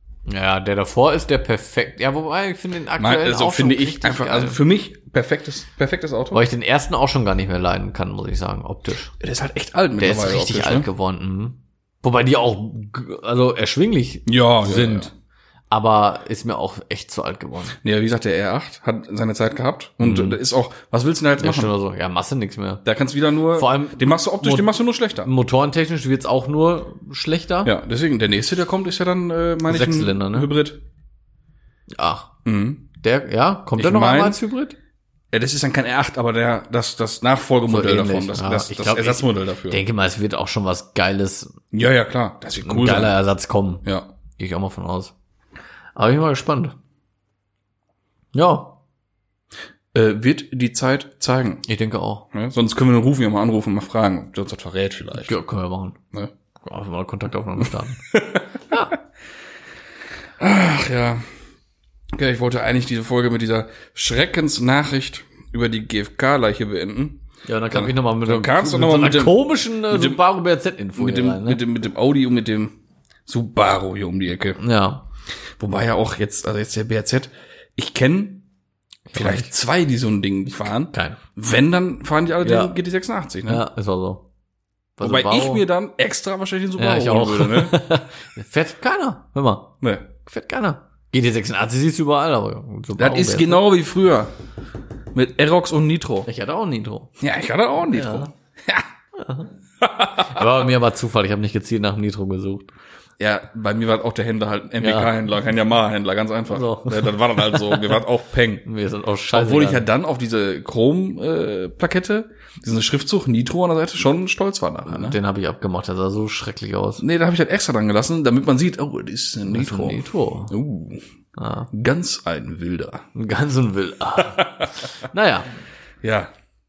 Ja, der davor ist der perfekt. Ja, wobei, ich finde den Nein, aktuellen also auch finde schon ich richtig einfach, geil. also für mich perfektes, perfektes Auto. Weil ich den ersten auch schon gar nicht mehr leiden kann, muss ich sagen, optisch. Der ist halt echt alt Der ist richtig optisch, alt ne? geworden. Mhm. Wobei die auch g- also erschwinglich Ja, sind. sind. Ja, ja. Aber ist mir auch echt zu alt geworden. Nee, wie gesagt, der R8 hat seine Zeit gehabt und Mhm. äh, ist auch, was willst du denn da jetzt Ja, machen? stimmt also. ja Masse nichts mehr. Da kannst du wieder nur, Vor allem- den machst du optisch, Mod- den machst du nur schlechter. Motorentechnisch wird's auch nur schlechter. Ja, deswegen, der nächste, der kommt, ist ja dann, äh, meine ich, Sechszylinder, ne? Hybrid. Ach, Mhm. der, ja, kommt Ich der noch mein- einmal als Hybrid? Ja, das ist dann kein R8, aber der, das, das Nachfolgemodell So ähnlich, davon, das, ja. das, Ich das glaub, ich- Ersatzmodell dafür. Ich denke mal, es wird auch schon was Geiles, ja, ja, klar, das wird ein cool geiler sein. Ersatz kommen. Ja. Gehe ich auch mal von aus. Aber ich bin mal gespannt. Ja, Äh, wird die Zeit zeigen. ich denke auch. Ne? Sonst können wir den Rufi ja mal anrufen, und mal fragen, ob der uns das verrät vielleicht. Ja, können wir machen. Ne? Einfach mal Kontaktaufnahme starten. Ach ja. Okay, ich wollte eigentlich diese Folge mit dieser Schreckensnachricht über die GfK-Leiche beenden. ja, dann kam ich nochmal mit, dann einem- kamst du mit noch so mal mit einer dem- komischen äh, mit dem- Subaru BRZ-Info mit, dem, rein. Ne? mit, dem, mit dem Audi und mit dem Subaru hier um die Ecke. ja, Wobei ja auch jetzt, also jetzt der BRZ, ich kenne vielleicht zwei, die so ein Ding fahren. kein. Wenn, dann fahren die alle Ja. den GT86, ne? Ja, ist auch so. Bei Wobei Subaru- ich mir dann extra wahrscheinlich den ja, Subaru ich auch. holen würde, ne? Fährt keiner. Hör mal, ne. fährt keiner. GT86 siehst du überall, aber Subaru Das ist BRZ. genau wie früher. Mit Aerox und Nitro. Ich hatte auch ein Nitro. Ja, ich hatte auch ein Nitro. Aber mir war Zufall, ich habe nicht gezielt nach dem Nitro gesucht. Ja, bei mir war auch der Händler halt ein MBK-Händler, kein Yamaha-Händler, ganz einfach. So. Ja, das war dann halt so. Mir war das auch Peng. Mir ist das auch scheiße. Obwohl ich ja dann auf diese Chrom-Plakette, diesen Schriftzug Nitro an der Seite schon stolz war nachher. Ne? den habe ich abgemacht, der sah so schrecklich aus. Nee, da habe ich halt extra dran gelassen, damit man sieht, oh, das ist ein Das ist ein Nitro. Nitro. Ah. Uh, ganz ein Wilder. Ein Ganz und wild. Ah. naja, Ja.